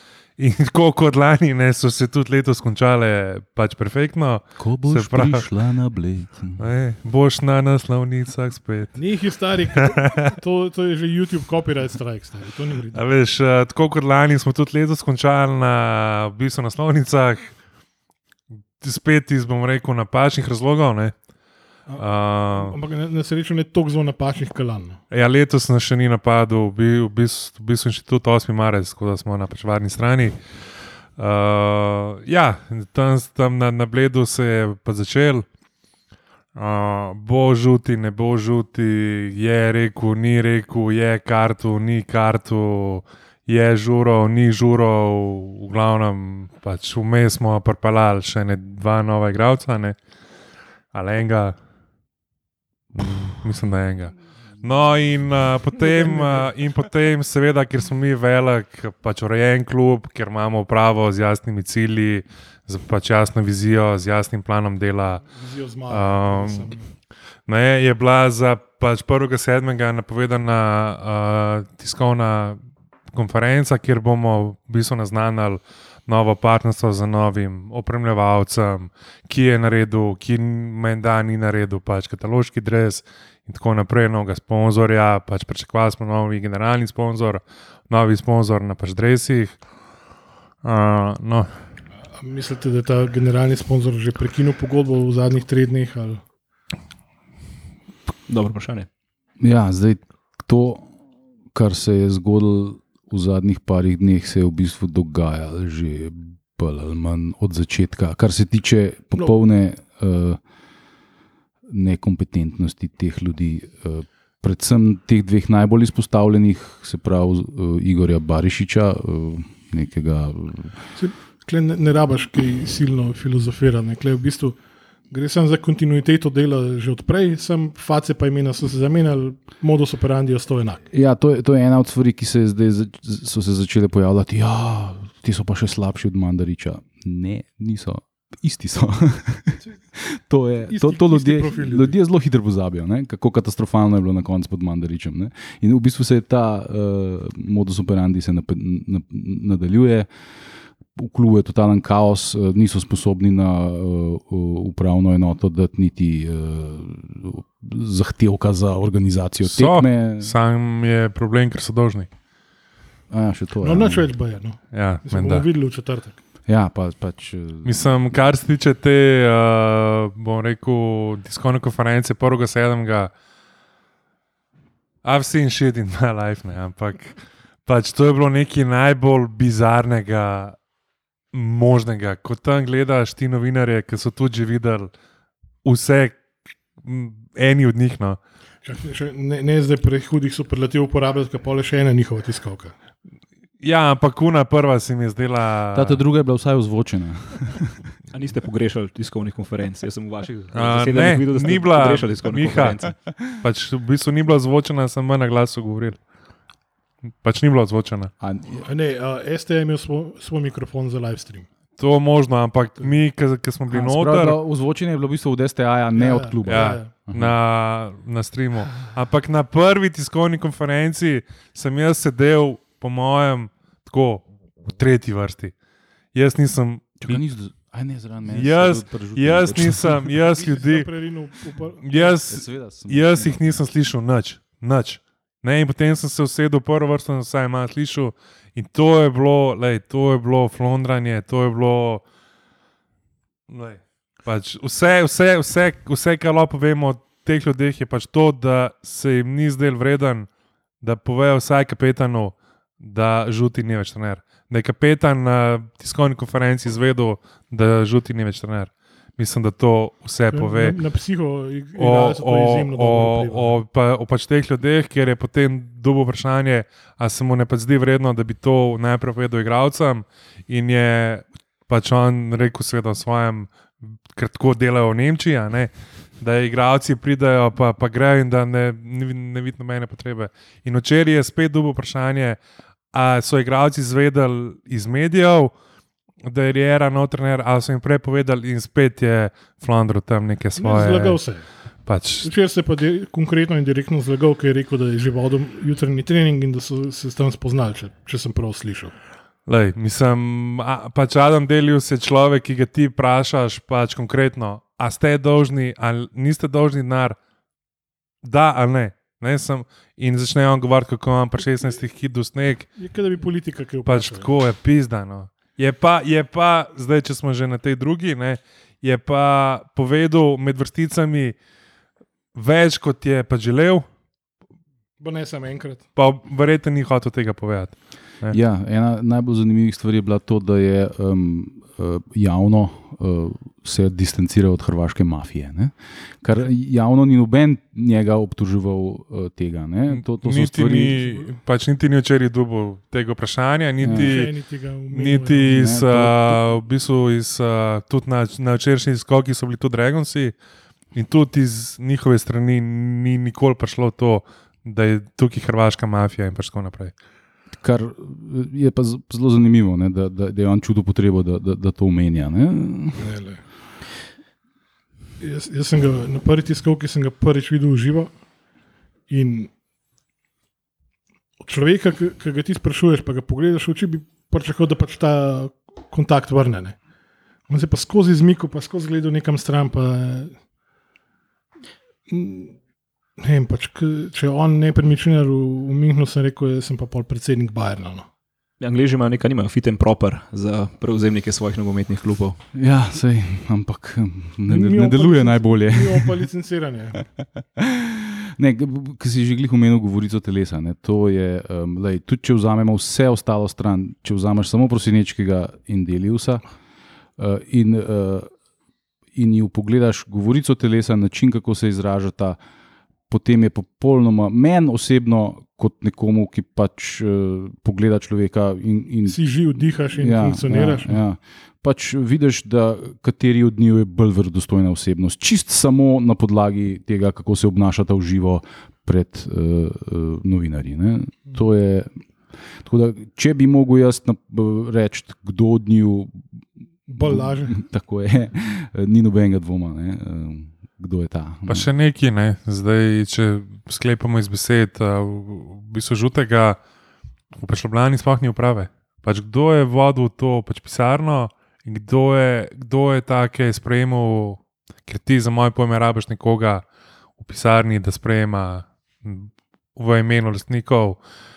In tako kot lani ne, so se tudi letos končale pač perfektno. ko boš pravi- prišla na bled. Ne, boš na naslovnicah spet. Njih je starih, to, to je že YouTube copyright strike, stari, to ni A vredno. veš, tako kot lani smo tudi letos končali na v bistvu naslovnicah, spet iz, bom rekel, napačnih razlogov. Ne. Uh, Ampak na, na srečo ne toliko zelo napačnih kalan. no. Ja, letos nas še ni napadel, v bi- v bistvu, v bistvu inštitut 8. marec, tako da smo na pač varni strani. Uh, ja, tam, tam na, na Bledu se je pa začel. Uh, bo žuti, ne bo žuti, je rekel, ni rekel, je kartu, ni kartu, je žuro, ni žuro, v glavnem pač vmes smo pripeljali še ne dva nova igralca, ne? ali enega, mislim, da enega. No, in, uh, potem, uh, in potem, seveda, ker smo mi velik, pač urejen klub, ker imamo pravo z jasnimi cilji, z pač jasno vizijo, z jasnim planom dela. Vizijo zmage. Um, Ne, je bila za pač 1.7. je napovedana uh, tiskovna konferenca, kjer bomo v bistvu naznanili novo partnerstvo z novim opremljevalcem, ki je naredil, ki menda ni naredil, pač kataloški dres in tako naprej, novega sponzorja. Pač pričakovali smo novi generalni sponzor, novi sponzor na pač dresih. Uh, no, A Mislite, da je ta generalni sponzor že prekinil pogodbo v zadnjih treh dneh? Ali? Dobro vprašanje. Ja, zdaj to, kar se je zgodilo v zadnjih parih dneh, se je v bistvu dogajalo že bolj ali manj od začetka, kar se tiče popolne uh, nekompetentnosti teh ljudi. Uh, Predvsem teh dveh najbolj izpostavljenih, se pravi uh, Igorja Barišiča, uh, nekega Kle ne, ne rabaš kaj silno filozofirati. Kle v bistvu gre samo za kontinuiteto dela že odprej, sem face pa imena so se zamenjali, modus operandi je ostal enak. Ja, to je, to je ena od stvari, ki se zdaj, so se začele pojavljati. Ja, ti so pa še slabši od Mandariča. Ne, niso. Isti so. to, je, Isti- to, to ljudje, profil ljudi. ljudje zelo hitro pozabijo, ne? kako katastrofalno je bilo na koncu pod Mandaričem. Ne? In v bistvu se ta uh, modus operandi se nap, na, nadaljuje. V klubu je totalen kaos, eh, niso sposobni na uh, upravno enoto dati niti uh, zahtevka za organizacijo So. tekme. sam je problem, ker so dolžni. A, še to, No, ja. nič več boje. No. Ja, Mislim, menda. bomo videli v četrtek. Ja, pa, pač, Mislim, kar se tiče te, uh, bom rekel, tiskovne konference 1.7. I've seen shit in my life, ne, ampak pač to je bilo nekaj najbolj bizarnega, možnega. Ko tam gledaš ti novinarje, ki so tudi že videli vse, eni od njih. No. Še, ne, ne zdaj prehudih superlativ uporabljati, pa le še ena njihova tiskovka. Ja, ampak kuna prva se mi je zdela. ta ta druga je bila vsaj ozvočena. A niste pogrešali tiskovnih konferenc? Jaz sem v vaših zasedanjih ne, videl, da ste ni bila, pogrešali tiskovne Miha. konference. Pač v bistvu ni bila zvočena, sem manj na glasu govoril. Pač ni bila zvočena. A, Ne, uh, ST je imel svoj, svoj mikrofon za live stream. To je možno, ampak mi, ki smo bili noter Ozvočenje je bilo v bistvu od STA, ne Ja, od kluba. ja, ja. na, na streamu. Ampak na prvi tiskovni konferenci sem jaz sedel, po mojem, tako v tretji vrsti. Jaz nisem, Čakaj, niso, aj ne, zraven mene. Jaz- jaz nisem, jaz ljudi, jaz, Ja, seveda sem- jaz jih nisem slišal nič. nič. Ne, in potem sem se usedel v prvo vrsto in vsaj malo slišal. In to je bilo, lej, to je bilo flondranje, to je bilo. Pač vse, vse, vse, vse, kar lahko povemo o teh ljudeh, je pač to, da se jim ni zdel vreden, da povejo vsaj kapetanu, da žuti ni več trener. Da je kapetan na tiskovni konferenci izvedel, da žuti ni več trener. Mislim, da to vse pove Na, na psiho o, izjemno o, o, pa, o pač teh ljudeh, kjer je potem dobo vprašanje, ali se mu ne pa zdi vredno, da bi to najprej povedal igralcem. In je pač on rekel, seveda, o svojem, ker tako delajo v Nemčiji, ne, da igralci pridajo, pa, pa grejo in da ne, ne, ne vidijo nobene potrebe. In včeraj je spet dobo vprašanje, ali so igralci izvedeli iz medijev. Da je Riera notrener, ali so jim prej povedali, in spet je Flandro tam neke svoje. Zlagal se. Pač, Včeraj se je pa konkretno in direktno zlagal, ker je rekel, da je že vodil jutranji trening in da so se s tem spoznali, če, če sem prav slišal. lej, mislim, a, pač Adam Delius je človek, ki ga ti vprašaš, pač konkretno, a ste dolžni ali niste dolžni denar, da ali ne. ne sem, in začne on govoriti, kako imam pa 16 hidu sneg, Je kot da bi politika kaj pač vprašala. tako je pizdano. Je pa, je pa, zdaj, če smo že na tej drugi, ne, je pa povedal med vrsticami več, kot je pa želel, Pa ne samo enkrat. pa verjetno ni hotel tega povedati. Ja, ena najbolj zanimivih stvari je bila to, da je um, javno uh, se distanciral od hrvaške mafije. Ne? Kar javno ni noben njega obtoževal uh, tega. ne. To, to so niti, stvari, ni, pač niti ni včeraj dubov tega vprašanja, niti, ja. niti ga omenil, niti ja. iz, Ne, to- uh, v bistvu iz, tudi na, na včerajšnji skoki so bili tudi Dragonsi in tudi iz njihove strani ni nikoli prišlo to, da je tukaj hrvaška mafija in pač tako naprej. Kar je pa zelo zanimivo, ne, da, da, da je on čutil potrebo, da, da, da to omenja. Ne. Ne, le. Jaz, jaz sem ga na prvi tiskovki sem ga prvič videl v živo In od človeka, ki ki ga ti sprašuješ, pa ga pogledaš v oči, bi pričakoval, da pač ta kontakt vrne. Ne. On se pa skozi zmiko, pa skozi gledal nekam stran. Pa, mm, ne vem, pač, če je on nepremičninar v, v Münchnu, sem rekel, sem pa pol predsednik Bajerna. No. Angliži imajo nekaj, nimajo fit and proper za prevzemnike svojih nogometnih klubov. Ja, sej, ampak hm, ne, ne, ne deluje najbolje. Imamo pa licenciranje. Ne, ki si že glih omenil, govorico telesa. Ne, to je, um, lej, tudi če vzamemo vse ostalo stran, če vzameš samo prosinečkega in deliusa uh, in, uh, in ju pogledaš govorico telesa, način, kako se izražata, potem je popolnoma meni osebno, kot nekomu, ki pač uh, pogleda človeka in, in Si živ, dihaš in ja, funkcioniraš. Ja, ja. Pač vidiš, da kateri od njiju je bolj verodostojna osebnost. Čist samo na podlagi tega, kako se obnašata v živo pred uh, uh, novinarji. Ne. To je. Tako Da, če bi mogel jaz reči, kdo od njiju, Bolj laže. tako je, ni nobenega dvoma, ne, eh, kdo je ta. Pa še nekaj, ne? zdaj, če sklepamo iz besed, v bistvu žutega, v Pešljubljani sploh ni uprave. Pač kdo je vodil to pač pisarno in kdo je, kdo je ta, ki je sprejemal, ker ti za moj pojem rabiš nekoga v pisarni, da sprejema v imenu lastnikov,